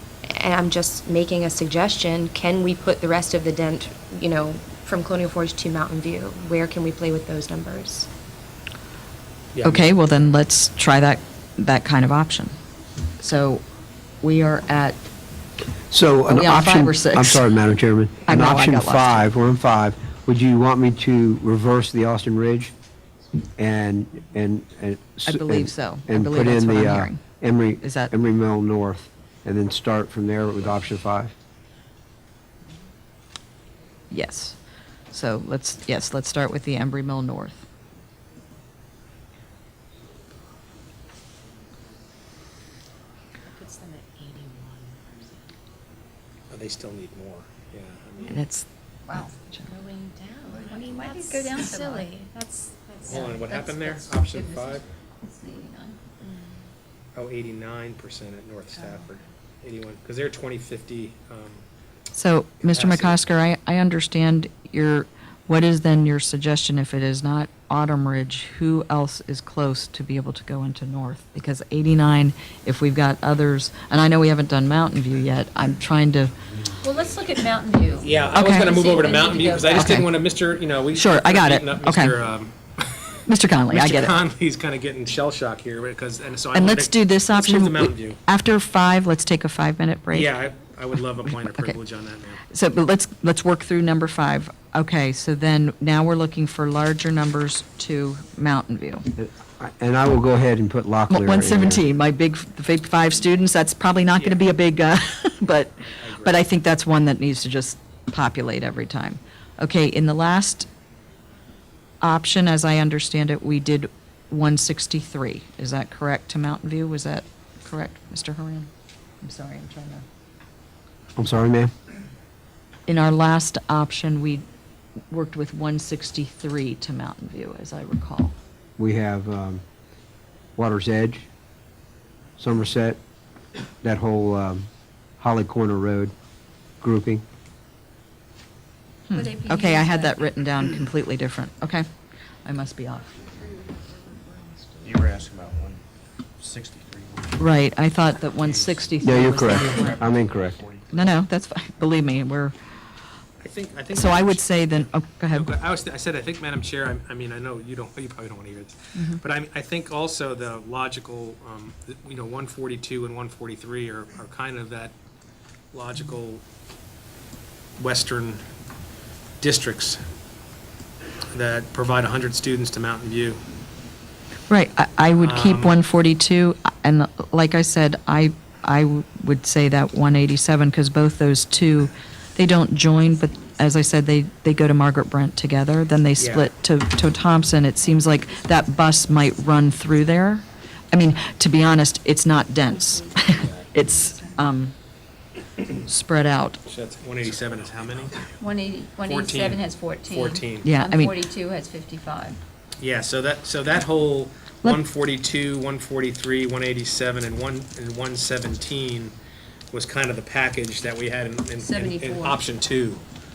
and I'm just making a suggestion, can we put the rest of the dent, you know, from Colonial Forge to Mountain View? Where can we play with those numbers? Yeah, Okay, well then, let's try that, that kind of option. So we are at, So Are an we on five option, or six? I'm sorry, Madam Chairman. I An know, I option got lost. five, we're on five. Would you want me to reverse the Austin Ridge and, and? and s- I believe and- so. I And believe put that's in what I'm the uh, hearing. Emery, Is that- Emery Mill North and then start from there with option five? yes. So let's, yes, let's start with the Embry Mill North. Puts them at eighty-one. but Oh, They still need more, yeah. I mean- And it's, Wow. Going down. I mean, why did it go down so low? That's, that's. Mm. Hold on, what happened there? That's- that's Option good. five? It's eighty-nine. Oh, 89% at North Stafford, Oh. 81, because they're 2050. um, so, Mr. Capacity. McCosker, I, I understand your, what is then your suggestion if it is not Autumn Ridge? Who else is close to be able to go into North? Because 89, if we've got others, and I know we haven't done Mountain View yet, I'm trying to, Well, let's look at Mountain View. Yeah, I was Okay. going to move over to See, then Mountain you View go because I just back. didn't want to, Mr., you know, we. Sure, I got it. beating up Okay. Mr., um, Mr. Conley, I Mr. get it. Conley's kind of getting shell shock here because, and so. I And wanted let's to- do this let's move option. to Mountain View. After five, let's take a five-minute break. Yeah, I I would love a point of Okay. privilege on that now. So, but let's, let's work through number five. Okay, so then now we're looking for larger numbers to Mountain View. And I will go ahead and put Locklear in there. 117, my big, the big five students, that's probably not going to be a big, uh, but, but I think that's one that needs to just populate every time. Okay, in the last option, as I understand it, we did 163. Is that correct to Mountain View? Was that correct, Mr. Haran? I'm sorry, I'm trying to. I'm sorry, ma'am? In our last option, we worked with 163 to Mountain View, as I recall. We have um, Water's Edge, Somerset, that whole um, Holly Corner Road grouping. Hmm. Would it be Okay, I had used that written down completely different. Okay, I must be off. You were asking about one sixty-three. Right, I thought that 163 No, you're was the correct. different- I'm incorrect. No, no, that's fine, believe me, we're, I think, I think. so I would say. say then, oh, No, go ahead. but I was, I said, I think, Madam Chair, I, I mean, I know you don't, you probably don't want to hear this, Mm-hmm. but I, I think also the logical, um, th- you know, one forty-two and one forty-three are, are kind of that logical western districts that provide hundred students to Mountain View. Right, I, I would keep Um, 142, and like I said, I, I w- would say that 187, because both those two, they don't join, but as I said, they, they go to Margaret Brent together, then they Yeah. split to, to Thompson. It seems like that bus might run through there. I mean, to be honest, it's not dense. It's, um, spread out. So that's one eighty-seven is how many? One eighty, one eighty-seven has fourteen. 14. Yeah, I mean- One forty-two has fifty-five. Yeah, so that, so that whole Let- one forty-two, one forty-three, one eighty-seven, and one, and one seventeen was kind of the package that we had in- in- in, in 74. option two.